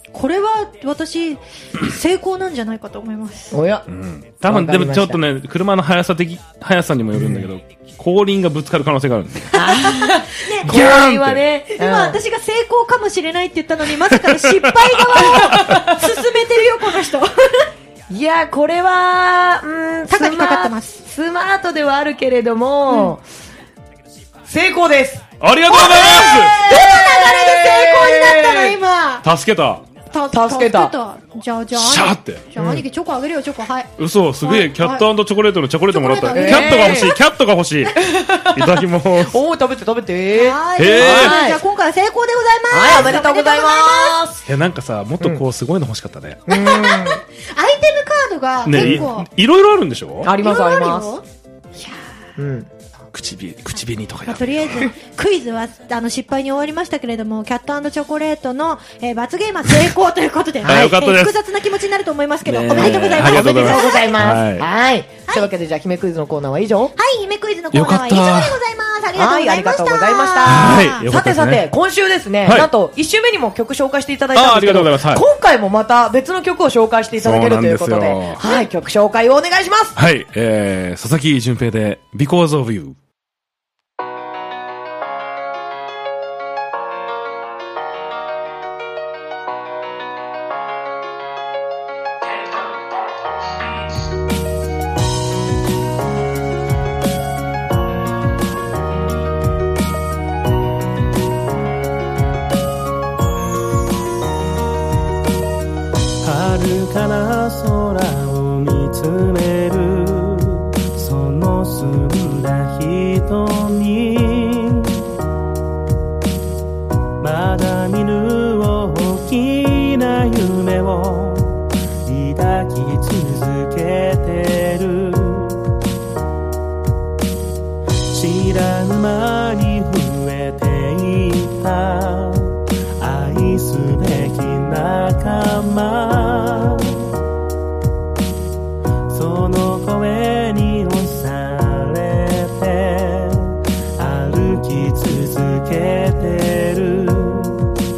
これは私、成功なんじゃないかと思います。あ。おや。うん多分わかでりまもしたちょっとね車の速さ的速さにもよるんだけど、後輪がぶつかる可能性があるんですよこギャーンってはね。うん 今私が成功かもしれないって言ったのに、まさかの失敗側を進めてるよ、こ の人。いや、これは、うん、高にかかってますスマ。スマートではあるけれども、成功です。ありがとうござい成功になったの、えー今。ます助けたた助けたじゃあ、じゃあ、シャーってじゃあ、兄貴、チョコあげるよ、チョコ、はい。嘘すげはえいキャットチョコレートのチョコレートもらった、はいキャットが欲しい、キャットが欲しいいただきますおー、食べて食べて。ははい。とへーいうことでじゃあ、今回は成功でございます。い、おめでとうございます。いやなんかさもっとこうすごいの欲しかったね、アイテムカードがね結構、いいろいろあるんでしょありいまろいす、ろあありるます。よ。うん。口紅口紅とかまやあとりあえず、クイズは、あの、失敗に終わりましたけれども、キャットチョコレートの、えー罰ゲームは成功ということで、はいよかったです複雑な気持ちになると思いますけど、おねめでとうございます。ありがとうございおめでとうございまはす。いはい。というわけで、じゃあ、姫クイズのコーナーは以上。はい、夢クイズのコーナーは以よ上でごかったざいます。ありがとうございました。はい、ありがとうございました。はいよさかったでてすねさて、今週ですね、はいなんと、1週目にも曲紹介していただいたんですけど、あありがとうございますは今回もまた別の曲を紹介していただけるということそうで、なんですはい、曲紹介をお願いします。はい、えー、佐々木純平で Because of You 遥かな空を見つめるその澄んだ人にまだ見ぬ大きな夢を抱き続けてる知らぬ間に増えていった愛すべき仲間その声に押されて歩き続けてる